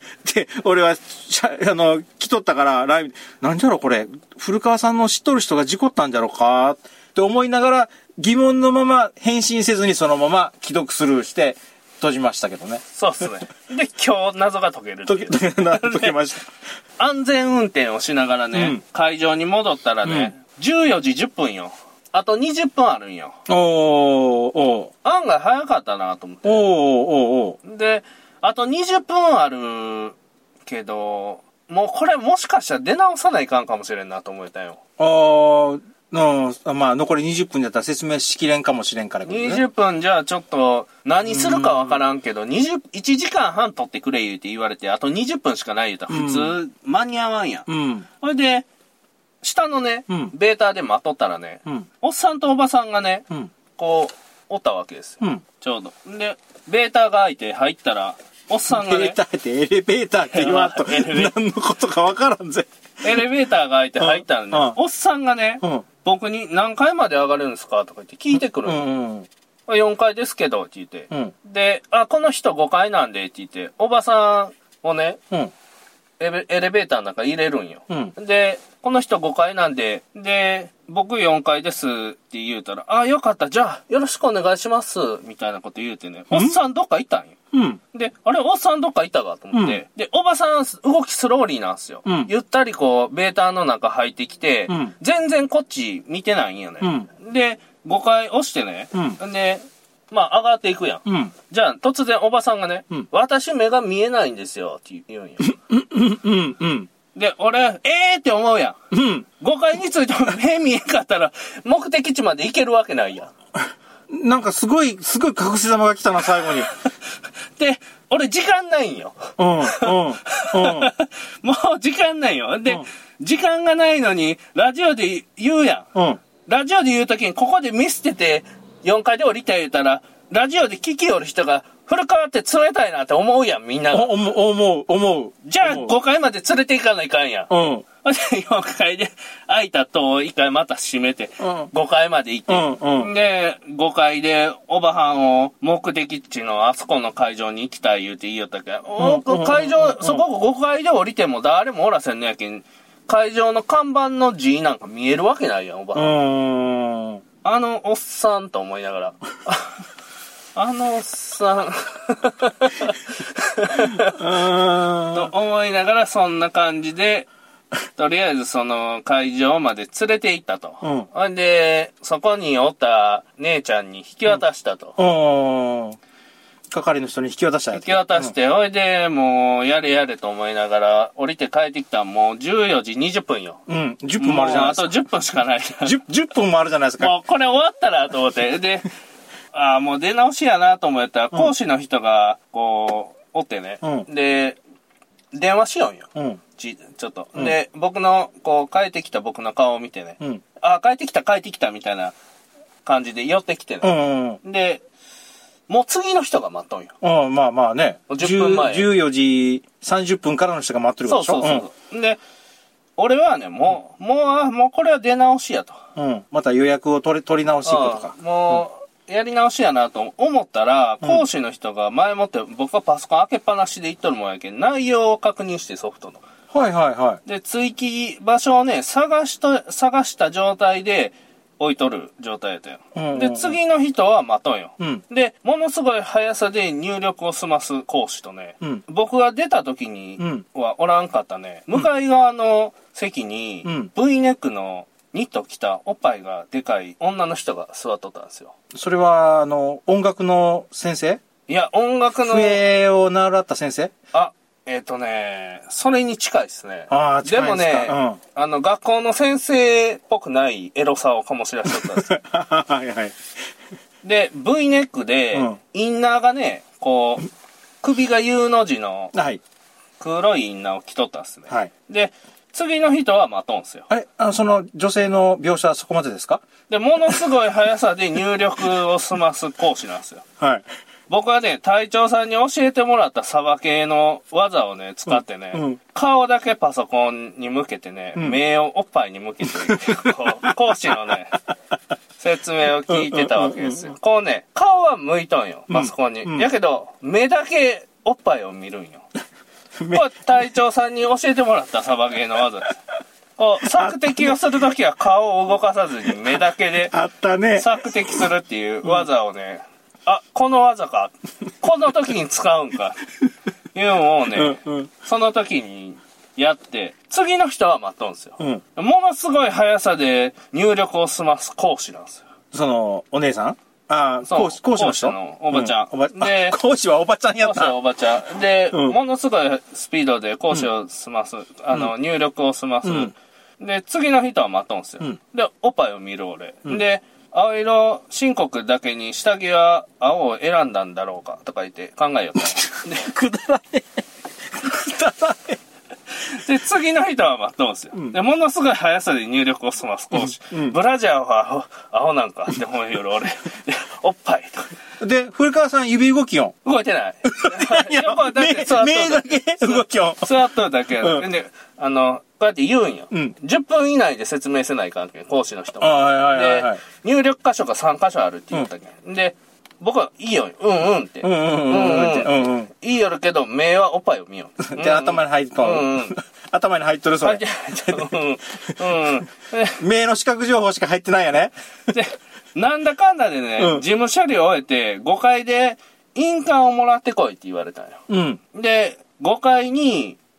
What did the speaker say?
で、俺は、しゃあの、来とったから、ライブ、なんじゃろこれ、古川さんの知っとる人が事故ったんじゃろかって思いながら、疑問のまま返信せずにそのまま既読スルーして、閉じましたけどね。そうっすね。で、今日謎が解けるってといけ、うとけ、な、とけました。安全運転をしながらね、うん会場に戻ったらね、14時10分よあと20分あるんよ おー、おー、案外早かったなと思っおー、おー、ておであと20分あるけどもうこれもしかしたら出直さないかんかもしれんなと思えたよー、あー、うん、まあ、残り20分だったら説明しきれんかもしれんからけどね。 20分じゃあちょっと何するかわからんけど20 1時間半取ってくれ言うて言われてあと20分しかない言うたら普通間に合わんやんうん、ほいで下のね、うんベーターで待っとったらね、うん、おっさんとおばさんがね、うん、こう、おったわけですよ。うん。ちょうど。で、ベーターが開いて入ったら、おっさんがエレベーねタ、ーってエレベーターって言わんと、エレベー何のことかわからんぜ。エレベーターが開いて入ったらうんうんね、おっさんがねう、ん。僕に何階まで上がるんですかとか言って聞いてくるうの。ん、うん、 4階ですけど、って言ってう。ん、で、あ、この人5階なんで、って言って、おばさんをね、うん。エレエレベーターの中入れるんよ。うんで、この人5階なんで、で、僕4階ですって言うたら、あ、よかった、じゃあ、よろしくお願いします、みたいなこと言うてね、おっさんどっかいたんよ。うん。で、あれ、おっさんどっかいたかと思って、で、おばさん、動きスローリーなんですよ。うんゆったりこう、ベーターの中入ってきて、うん全然こっち見てないんよね。うで、5回押してね、うで、まあ、上がっていくやん。うん。じゃあ、突然おばさんがね、うん私目が見えないんですよ、って言 うんよ。うん。うん。うん。で、俺、えーって思うやん。うん。 5階についても目見えんかったら、目的地まで行けるわけないやん。なんかすごい、すごい隠し玉が来たな、最後に。で、俺時間ないんよ。うん。うん。うん。 もう時間ないよ。で、うん時間がないのに、ラジオで言うやん。うん。ラジオで言うときに、ここで見捨てて、4階で降りた言うたら、ラジオで聞きよる人が、古川って冷たいなって思うやん、みんなおが。思う、思う、思う。じゃあ、思う5階まで連れて行かないかんやん。 うん。ほんで、4階で、開いた戸を1回また閉めて、うん5階まで行って、うんう んで、5階で、おばはんを目的地のあそこの会場に行きたい言うて言いよったけど、おうんうん会うん場、そこ5階で降りても誰もおらせんのやけん、会場の看板の字なんか見えるわけないやん、おばはんう。ーん。あのおっさんと思いながら。 あのおっさん うと思いながらそんな感じで、 とりあえずその会場まで連れて行ったと。うんほんで、そこにおった姉ちゃんに引き渡したと。ーん。係の人に引き渡したんや引き渡し。て、ほいで、もう、やれやれと思いながら、降りて帰ってきたらもう14時20分よ。うん。うん10分ももうあるじゃないあですとか。 10分しか ない。 10, 10分もあるじゃないですか。もうこれ終わったらと思って。で、ああ、もう出直しやなと思ったら、講師の人が、こう、おってね。うんで、電話しよんよ。うん。ち、ちょっと。うんで、僕の、こう、帰ってきた僕の顔を見てね。うん。ああ、帰ってきた、帰ってきた、みたいな感じで寄ってきてうね。ん。うんで、もう次の人が待っとんよ。うん。まあまあね。 10分前10 14時30分からの人が待ってるわそけうでしょそうそう。で、俺はね、もう、もう、あもうこれは出直しやと。うん。うん。また予約を取り取り直していくとかうん。もう、やり直しやなと思ったら、講師の人が前もって僕はパソコン開けっぱなしで言っとるもんやけん、内容を確認してソフトの。はいはいはで、追記場所をね、探しと、探した状態で置いとる状態やったよ。うんうんで、次の人は待とんよ。い。うん。で、ものすごい速さで入力を済ます講師とね、うん僕が出た時にはおらんかったね、向かい側の席にうん V ネックのニット着たおっぱいがでかい女の人が座っとったんですよ。それは、あの、音楽の先生いや、音楽の、笛を習った先生あ、えっ、とね、それに近いですね。あー近いですかでもね、あの、学校の先生っぽくないエロさを醸し出しとったんですよ はいはい。で、V ネックでうん、インナーがね、こう、首が U の字のはい。黒いインナーを着とったんですね。はい。で、次の人は待とんすよ。あれあの、その女性の描写はそこまでですかで、ものすごい速さで入力を済ます講師なんですよ。はい。僕はね、隊長さんに教えてもらったサバ系の技をね、使ってね、うんうん顔だけパソコンに向けてね、ん目をおっぱいに向けて、こう、講師の ね、説明を聞いてたわけですよ。こうね、顔は向いとんよ、パソコンに。うんうんやけど、目だけおっぱいを見るんよ。こ 目れ隊長さんに教えてもらったサバゲーの技です。こう、索敵をするときは顔を動かさずに目だけであったね。索敵するっていう技をね、あ、この技か。この時に使うんか。いうのをね、うんうんその時にやって、次の人は待っとんですよ。うん。ものすごい速さで入力を済ます講師なんですよ。その、お姉さんああ、そう講師、講師の人講師のおばちゃんうおばであ講師はおばちゃんやっ講師はた。おばちゃん。で、うんものすごいスピードで講師を済ます、あの、入力を済ます。んで、次の人は待とんすよ。んで、おっぱいを見る俺。で、青色申告だけに下着は青を選んだんだろうかとか言って考えよ った。で、くだらねえ。くだらねえ。で、次の人は待っとんすよ。で、ものすごい速さで入力を済ます講師。うんうんブラジャーは青青なんかって思いよる俺。で、おっぱいとか。で、古川さん指動きよん。動いて ない。横だって目座っとる目だけ動きよん。座っとるだけやね、うんであのこうやって言うんよ、うん10分以内で説明せないかんけん講師の人あもあはいはいではい。入力箇所が3箇所あるって言ったけ、んで僕はいいようんうんって、うんうんうんうんうん。うんいいよるけど目はおっぱいを見 よううん。で、頭に入っとうんうんる。 頭に入っとる、そ入っ れて。うんうんうん目の視覚情報しか入ってないよね。でなんだかんだでね、うん事務処理を終えて5階で印鑑をもらってこいって言われたんようん。で5階に